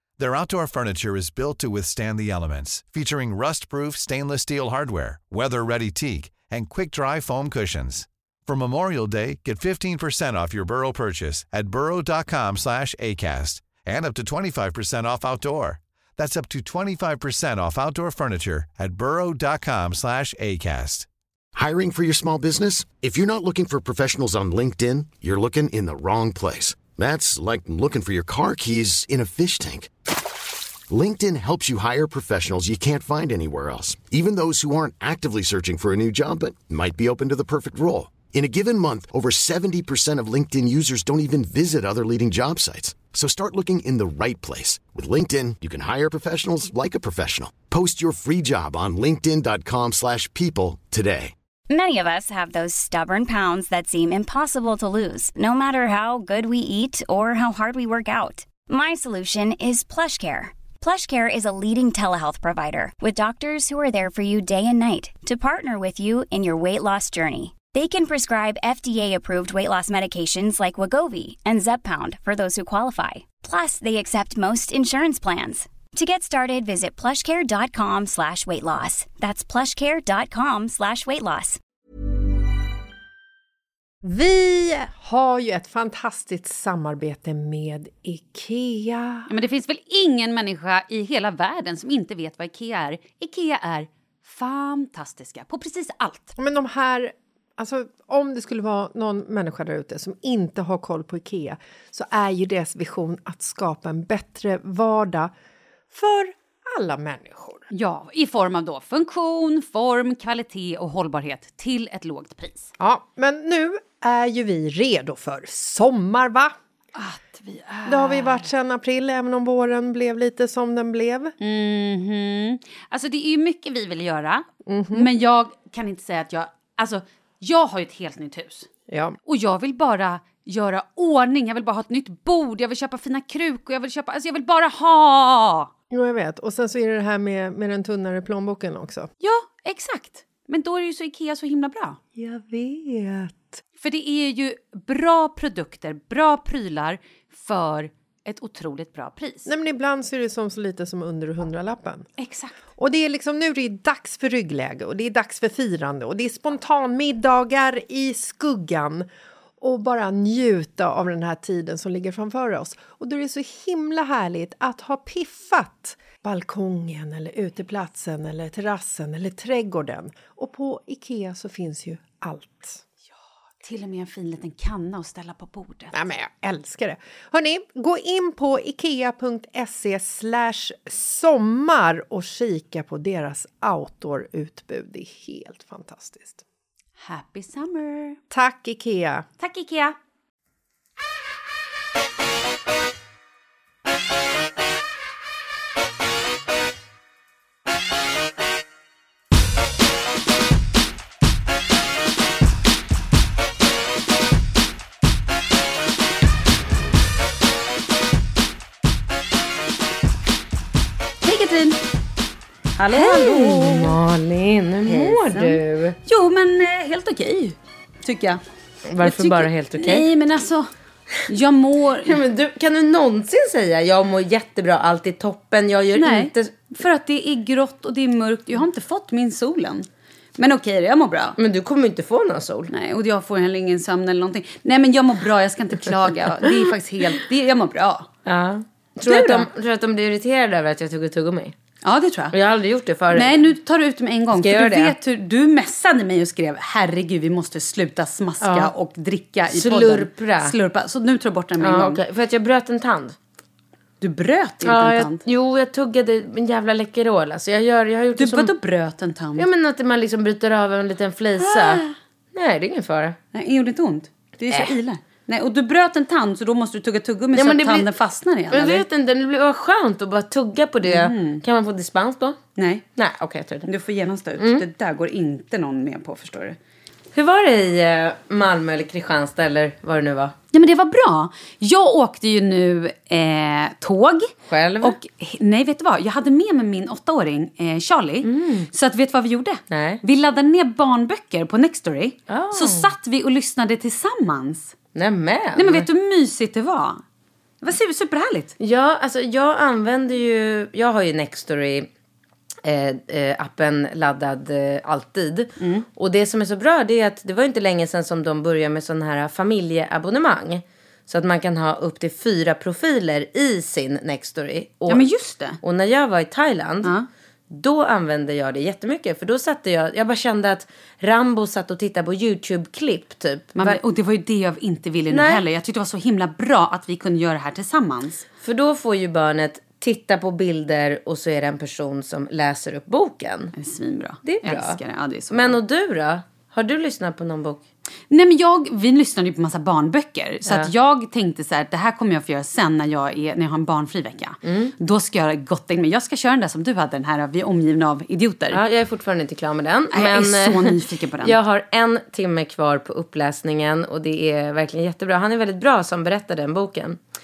Their outdoor furniture is built to withstand the elements, featuring rust-proof stainless steel hardware, weather-ready teak, and quick-dry foam cushions. For Memorial Day, get 15% off your Burrow purchase at burrow.com slash ACAST and up to 25% off outdoor. That's up to 25% off outdoor furniture at burrow.com slash ACAST. Hiring for your small business? If you're not looking for professionals on LinkedIn, you're looking in the wrong place. That's like looking for your car keys in a fish tank. LinkedIn helps you hire professionals you can't find anywhere else, even those who aren't actively searching for a new job but might be open to the perfect role. In a given month, over 70% of LinkedIn users don't even visit other leading job sites. So start looking in the right place. With LinkedIn, you can hire professionals like a professional. Post your free job on linkedin.com slash people today. Many of us have those stubborn pounds that seem impossible to lose, no matter how good we eat or how hard we work out. My solution is PlushCare. PlushCare is a leading telehealth provider with doctors who are there for you day and night to partner with you in your weight loss journey. They can prescribe FDA-approved weight loss medications like Wagovi and Zepbound for those who qualify. Plus, they accept most insurance plans. To get started, visit plushcare.com slash weight loss. That's plushcare.com slash weight loss. Vi har ju ett fantastiskt samarbete med IKEA. Ja, men det finns väl ingen människa i hela världen som inte vet vad IKEA är. IKEA är fantastiska på precis allt. Men de här Alltså, om det skulle vara någon människa där ute som inte har koll på Ikea så är ju deras vision att skapa en bättre vardag för alla människor. Ja, i form av då funktion, form, kvalitet och hållbarhet till ett lågt pris. Ja, men nu är ju vi redo för sommar, va? Att vi är... Det har vi varit sedan april, även om våren blev lite som den blev. Mm -hmm. Alltså det är ju mycket vi vill göra, mm -hmm. men jag kan inte säga att jag... Alltså, jag har ju ett helt nytt hus. Ja. Och jag vill bara göra ordning, jag vill bara ha ett nytt bord, jag vill köpa fina krukor, jag vill köpa... Alltså jag vill bara ha! Jo, jag vet. Och sen så är det det här med, med den tunnare plånboken också. Ja, exakt. Men då är ju så Ikea så himla bra. Jag vet. För det är ju bra produkter, bra prylar för ett otroligt bra pris. Nej, men ibland så är det som så lite som under hundralappen. Exakt. Och det är liksom nu är det dags för ryggläge och det är dags för firande och det är spontanmiddagar i skuggan och bara njuta av den här tiden som ligger framför oss. Och då är det så himla härligt att ha piffat balkongen eller uteplatsen eller terrassen eller trädgården. Och på Ikea så finns ju allt. Till och med en fin liten kanna att ställa på bordet. Ja, men jag älskar det. Hörni, gå in på ikea.se sommar och kika på deras outdoor-utbud. Det är helt fantastiskt. Happy summer! Tack, Ikea! Tack, Ikea! Hallå, Hej Malin, hur mår Hejsan. du? Jo, men eh, helt okej, tycker jag. Varför jag tycker, bara helt okej? Nej, men alltså, jag mår... Ja, men du, kan du någonsin säga jag mår jättebra, allt är toppen, jag gör Nej, inte... för att det är grått och det är mörkt. Jag har inte fått min solen. Men okej, jag mår bra. Men du kommer inte få någon sol. Nej, och jag får heller ingen sömn eller någonting. Nej, men jag mår bra, jag ska inte klaga. Det är faktiskt helt... Det, jag mår bra. Ja. Tror Du att, de, tror att de blir irriterade över att jag tog ett tuggummi? Ja, det tror jag. jag har aldrig gjort det förut. Nej, nu tar du ut mig en gång. Ska för du det? vet hur du messade mig och skrev herregud, vi måste sluta smaska Ja. och dricka i Slurpra. podden. Slurpa. Så nu tar jag bort den med en Ja, gång. okej. För att jag bröt en tand. Du bröt inte Ja, en jag, tand. jo, jag tuggade en jävla Läkerol. Alltså jag, gör, jag har gjort Du det som... vadå bröt en tand? Ja, men att man liksom bryter av en liten flisa. Ah. Nej, det är ingen fara. Nej, det gjorde inte ont. Det är så Äh. illa. Nej, och du bröt en tand så då måste du tugga tuggummi Ja, så att det blir- tanden fastnar igen. Jag vet inte, det blir skönt att bara tugga på det. Mm. Kan man få dispens då? Nej, Nej, okej, jag tror det. du får genast ut. Mm. Det där går inte någon med på, förstår du. Hur var det i eh, Malmö eller Kristianstad eller vad det nu var? Ja, men det var bra. Jag åkte ju nu eh, tåg. Själv? Och, nej, vet du vad? Jag hade med mig min åttaåring eh, Charlie. Så att vet du vad vi gjorde? Nej. Vi laddade ner barnböcker på Nextory. Oh. Så satt vi och lyssnade tillsammans. Nämen. Nej, men vet du hur mysigt det var? Det var super- superhärligt. Ja, alltså jag använder ju, jag har ju Nextory eh, eh, appen laddad eh, alltid. Och det som är så bra det är att det var inte länge sedan som de började med sån här familjeabonnemang. Så att man kan ha upp till fyra profiler i sin Nextory. Och, Ja, men just det. och när jag var i Thailand, Ja. Då använde jag det jättemycket. För då satte jag, jag bara kände att Rambo satt och tittade på YouTube-klipp typ. Man, och det var ju det jag inte ville nu heller. Jag tyckte det var så himla bra att vi kunde göra det här tillsammans. För då får ju barnet titta på bilder och så är det en person som läser upp boken. Det är svinbra. Det är bra. Jag älskar det. Ja, det är så Men och du då? Har du lyssnat på någon bok? Nej, men jag, vi lyssnade ju på massa barnböcker. Så Ja. att jag tänkte så här, det här kommer jag få göra sen när jag, är, när jag har en barnfri vecka. Mm. Då ska jag göra gott men Jag ska köra den där som du hade, den här Vi är omgivna av idioter. Ja, jag är fortfarande inte klar med den. Nej, jag är men, så eh, nyfiken på den. Jag har en timme kvar på uppläsningen och det är verkligen jättebra. Han är väldigt bra som berättar den boken.